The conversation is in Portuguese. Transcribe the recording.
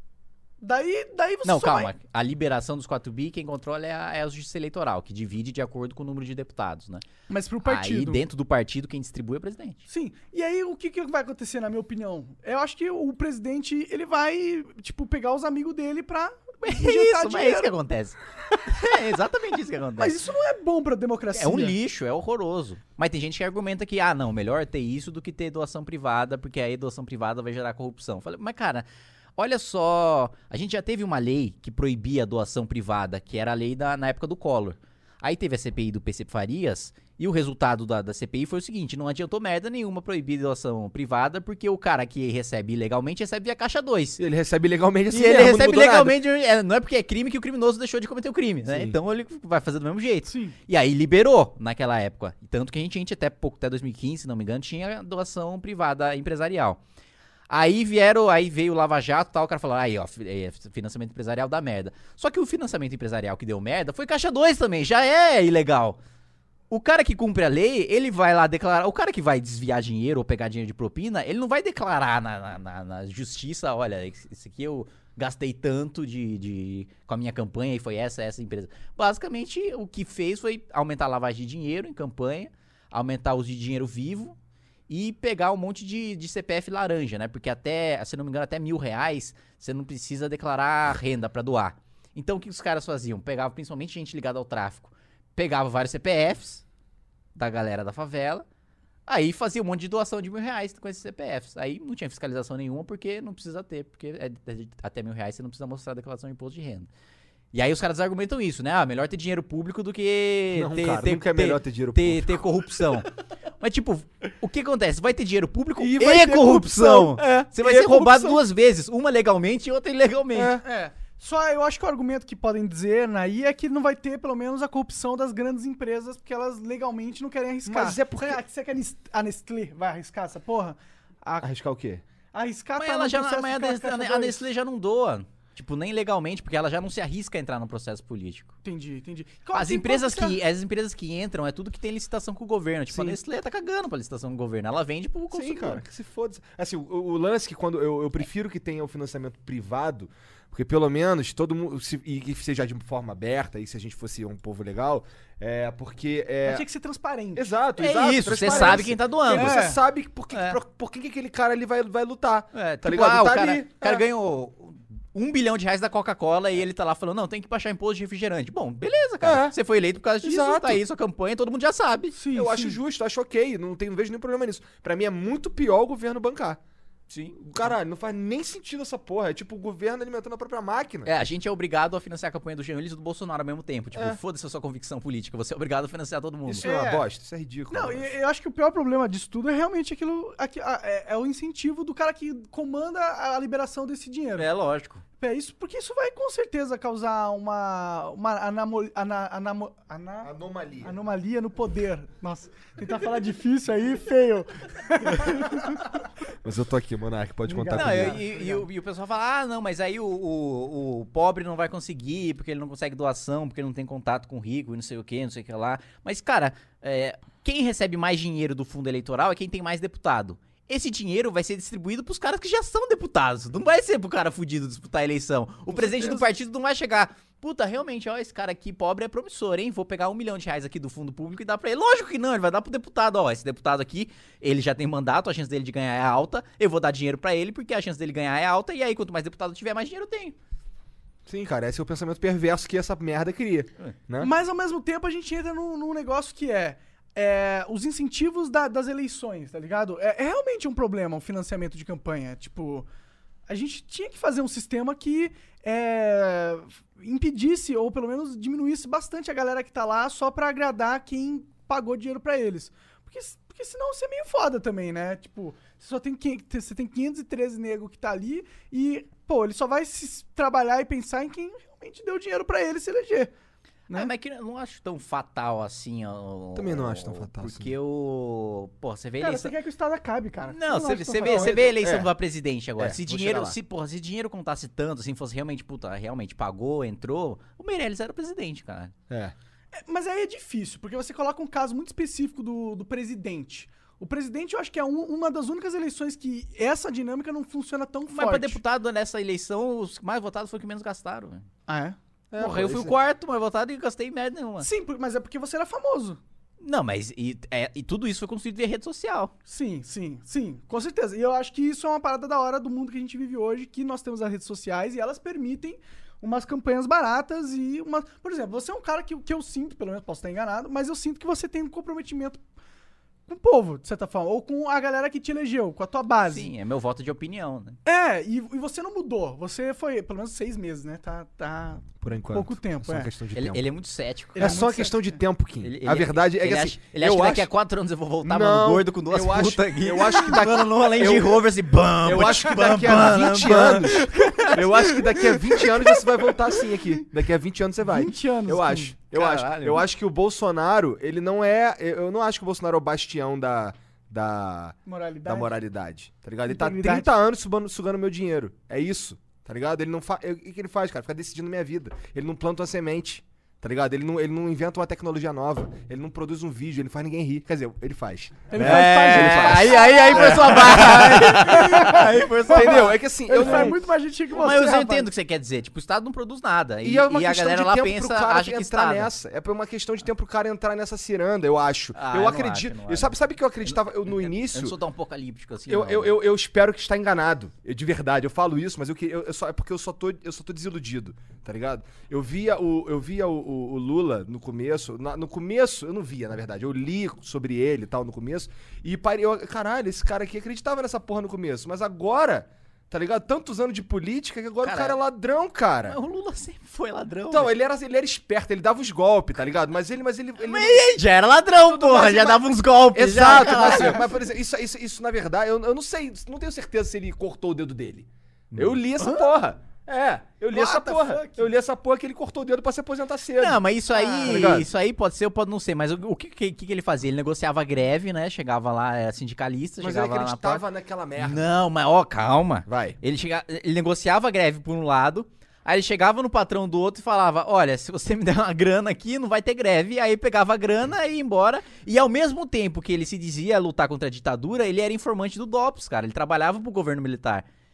Daí, daí você Não, só calma. vai- A liberação dos 4 bi, quem controla é a, é a justiça eleitoral, que divide de acordo com o número de deputados, né? Mas pro Aí, partido. dentro do partido, quem distribui é o presidente. Sim. E aí, o que, que vai acontecer, na minha opinião? Eu acho que o presidente, ele vai, tipo, pegar os amigos dele pra injetar É isso, mas é dinheiro. isso que acontece. é exatamente isso que acontece. Mas isso não é bom pra democracia. É um lixo, é horroroso. Mas tem gente que argumenta que, ah, não, melhor ter isso do que ter doação privada, porque aí doação privada vai gerar corrupção. Falei, mas cara, olha só, a gente já teve uma lei que proibia a doação privada, que era a lei da, na época do Collor. Aí teve a CPI do PC Farias, e o resultado da, da CPI foi o seguinte: não adiantou merda nenhuma proibir doação privada, porque o cara que recebe ilegalmente recebe via caixa 2. Ele recebe legalmente assim e ele mesmo, não recebe mudou nada. legalmente, é, não é porque é crime que o criminoso deixou de cometer o crime, né? Então ele vai fazer do mesmo jeito. Sim. E aí liberou naquela época. Tanto que a gente, a gente até pouco, até 2015, se não me engano, tinha doação privada empresarial. Aí vieram, aí veio o Lava Jato e tal, o cara falou, aí ó, fi- é, financiamento empresarial dá merda. Só que o financiamento empresarial que deu merda foi caixa 2 também, já é ilegal. O cara que cumpre a lei, ele vai lá declarar. O cara que vai desviar dinheiro ou pegar dinheiro de propina, ele não vai declarar na, na- na- na justiça, olha, esse esse aqui eu gastei tanto de, de- com a minha campanha e foi essa, essa empresa. Basicamente, o que fez foi aumentar a lavagem de dinheiro em campanha, aumentar o uso de dinheiro vivo e pegar um monte de, de CPF laranja, né? Porque até, se não me engano, até mil reais você não precisa declarar renda pra doar. Então o que os caras faziam? Pegava principalmente gente ligada ao tráfico. Pegava vários CPFs da galera da favela. Aí fazia um monte de doação de mil reais com esses CPFs. Aí não tinha fiscalização nenhuma porque não precisa ter, porque é de- até mil reais você não precisa mostrar a declaração de imposto de renda. E aí os caras argumentam isso, né? Ah, melhor ter dinheiro público do que Não, ter, cara, ter, nunca é melhor ter dinheiro ter, ter corrupção. Mas, tipo, o que acontece? Vai ter dinheiro público e, E vai ter corrupção. corrupção. É, Você vai e ser é roubado corrupção. duas vezes, uma legalmente e outra ilegalmente. É. Só eu acho que o argumento que podem dizer aí é que não vai ter, pelo menos, a corrupção das grandes empresas, porque elas legalmente não querem arriscar. Mas é porque- Será que será que a Nis- a Nestlé vai arriscar essa porra? A- Arriscar o quê? Arriscar Mas tá ela no já, é, processo mas a, de ca- Nes- a caixa Ne- a dois. Nestlé já não doa. Tipo, nem legalmente, porque ela já não se arrisca a entrar no processo político. Entendi, entendi. Qual- As tem empresas, quantos que, as empresas que entram é tudo que tem licitação com o governo. Tipo, a Nestlé tá cagando pra licitação com o governo. Ela vende pro Sim, consumidor. cara, que se foda. Assim, o, o lance que quando eu, eu prefiro que tenha o financiamento privado, porque pelo menos todo mundo se- e que seja de forma aberta, e se a gente fosse um povo legal, é porque é Mas tinha que ser transparente. Exato, É exato. isso, você transparência. sabe quem tá doando. Porque É. Você sabe por que, É. por, por que que aquele cara ali vai, vai lutar. É, tá tipo, ligado? ah, tá o cara, ali. o cara é. ganhou um bilhão de reais da Coca-Cola e ele tá lá falando, não, tem que baixar imposto de refrigerante. Bom, beleza, cara. É. Você foi eleito por causa disso, Exato. tá aí sua campanha, todo mundo já sabe. Sim, Eu sim. acho justo, acho ok. Não, tem, não vejo nenhum problema nisso. Pra mim é muito pior o governo bancar. Sim. Caralho, não faz nem sentido essa porra. É tipo o governo alimentando a própria máquina. É, a gente é obrigado a financiar a campanha do Jean Willis e do Bolsonaro ao mesmo tempo. Tipo, É. foda-se a sua convicção política, você é obrigado a financiar todo mundo. Isso é. uma É. bosta, isso é ridículo. Não, Nossa. e- eu acho que o pior problema disso tudo é realmente aquilo. aqui- a- é, é o incentivo do cara que comanda a, a liberação desse dinheiro. É. É lógico. isso, porque isso vai com certeza causar uma. uma anamo, ana, anamo, ana- Anomalia. anomalia no poder. Nossa, tentar falar difícil aí, feio. Mas eu tô aqui, Monark, pode contar Não, comigo. e, e- e o, e o pessoal fala, ah, não, mas aí o, o- o pobre não vai conseguir, porque ele não consegue doação, porque ele não tem contato com o rico e não sei o que, não sei o que lá. Mas, cara, é, quem recebe mais dinheiro do fundo eleitoral é quem tem mais deputado. Esse dinheiro vai ser distribuído pros caras que já são deputados. Não vai ser pro cara fudido disputar a eleição. O presidente do partido não vai chegar. Puta, realmente, ó, esse cara aqui pobre é promissor, hein? Vou pegar um milhão de reais aqui do fundo público e dar pra ele. Lógico que não, ele vai dar pro deputado, ó. Esse deputado aqui, ele já tem mandato, a chance dele de ganhar é alta. Eu vou dar dinheiro pra ele, porque a chance dele ganhar é alta. E aí, quanto mais deputado tiver, mais dinheiro eu tenho. Sim, cara, esse é o pensamento perverso que essa merda cria. É. Né? Mas ao mesmo tempo a gente entra num, num negócio que é, é, os incentivos da- das eleições, tá ligado? É, é realmente um problema o financiamento de campanha. Tipo, a gente tinha que fazer um sistema que é, impedisse ou pelo menos diminuísse bastante a galera que tá lá só pra agradar quem pagou dinheiro pra eles. Porque, porque senão você é meio foda também, né? Tipo, você só tem, quin- você tem 513 nego que tá ali e, pô, ele só vai se trabalhar e pensar em quem realmente deu dinheiro pra ele se eleger. Né? Ah, mas que eu não acho tão fatal assim, ó. Também não acho tão ó, fatal Porque o. Pô, você vê Cara, eleição. você quer que o Estado acabe, cara. Não, você acho vê, que você eu vê, falo. você vê a eleição é. pra presidente agora. É, se vou dinheiro, chegar lá. se, porra, se dinheiro contasse tanto, assim, fosse realmente, puta, realmente pagou, entrou, o Meirelles era o presidente, cara. É. É, Mas aí é difícil, porque você coloca um caso muito específico do, do presidente. O presidente, eu acho que é um- uma das únicas eleições que essa dinâmica não funciona tão Mas forte. pra deputado nessa eleição, os mais votados foram os que menos gastaram. velho. Ah, é? É, porra, pô, eu fui o esse- quarto mais votado e gastei merda nenhuma. Sim, por- mas é porque você era famoso. Não, mas e, é, e tudo isso foi construído via rede social. Sim, sim, sim, com certeza. E eu acho que isso é uma parada da hora do mundo que a gente vive hoje, que nós temos as redes sociais e elas permitem umas campanhas baratas e uma. Por exemplo, você é um cara que, que eu sinto, pelo menos posso estar enganado, mas eu sinto que você tem um comprometimento com o povo, de certa forma, ou com a galera que te elegeu, com a tua base. Sim, é meu voto de opinião, né? É, e, e você não mudou. Você foi, pelo menos, seis meses, né? Tá, tá Por enquanto. pouco tempo, É só é. uma questão de Ele, tempo. ele é muito cético. Ele É cara. só muito questão de certo, tempo, Kim. Ele- a ele- verdade é ele que acha, assim, ele acha eu que acho, daqui a quatro anos eu vou voltar, Não, mano, gordo com duas eu acho- putas aqui. eu acho que daqui- Mano, num Land eu- Rover assim, bam, Eu bam, acho que bam, daqui a bam, 20 bam. anos. Eu acho que daqui a 20 anos você vai voltar assim aqui. Daqui a 20 anos você vai. 20 anos, Eu Kim. acho. Eu acho. Caralho. Eu acho que o Bolsonaro, ele não é. Eu eu não acho que o Bolsonaro é o bastião da. Da, Moralidade. da moralidade, tá ligado? Ele tá Integridade. 30 anos subando- sugando meu dinheiro. É isso, tá ligado? Ele não faz. O que que ele faz, cara? Fica decidindo minha vida. Ele não planta uma semente, tá ligado? Ele não, ele não inventa uma tecnologia nova. Ele não produz um vídeo, ele não faz ninguém rir. Quer dizer, ele faz. Ele né? faz pra gente. Ele É, faz. aí, aí, aí foi sua barra. aí foi sua barra. Entendeu? É que assim, Ele eu faz não. muito mais gente que você, Mas eu rapaz. entendo o que você quer dizer. Tipo, o Estado não produz nada. E, é E é uma e a questão galera de lá tempo pensa, pro cara acha que entrar está. né? nessa. É uma questão de tempo pro cara entrar nessa ciranda, eu acho. Ah, eu eu não acredito. acho, não eu acho. sabe, sabe que eu acreditava eu, no Eu não sou início? tão apocalíptico assim. Eu, não. eu, eu, eu espero que está enganado. Eu, de verdade, eu falo isso, mas eu, que- eu, eu só, é porque eu só, tô, eu só tô desiludido, tá ligado? Eu via o, eu via o, o- o Lula no começo. na- no começo, eu não via, na verdade. Eu li sobre ele e tal no começo. E pare, eu, caralho, esse cara aqui acreditava nessa porra no começo. Mas agora, tá ligado? Tantos anos de política que agora Cara, o cara é ladrão, cara. Mas o Lula sempre foi ladrão. Então, velho. ele era, ele era esperto, ele dava os golpes, tá ligado? Mas ele. Mas ele, ele- Mas ele já era ladrão, porra. mais, já mas- dava uns golpes. Exato, já, tá mas, assim, caralho. mas, por exemplo, isso, isso, isso na verdade, eu, eu não sei, não tenho certeza se ele cortou o dedo dele. Eu li essa porra. É, eu li What essa the porra. fuck? Eu li essa porra que ele cortou o dedo pra se aposentar cedo. Não, mas isso tá aí, ligado? isso aí pode ser ou pode não ser. Mas o, o que, que, que ele fazia? Ele negociava greve, né? Chegava lá, era sindicalista, mas ele chegava lá na porta. acreditava naquela merda. Não, mas ó, calma. Vai. Ele, chega, ele negociava a greve por um lado, aí ele chegava no patrão do outro e falava: Olha, se você me der uma grana aqui, não vai ter greve. Aí pegava a grana e ia embora. E ao mesmo tempo que ele se dizia lutar contra a ditadura, ele era informante do DOPS, cara. Ele trabalhava pro governo militar.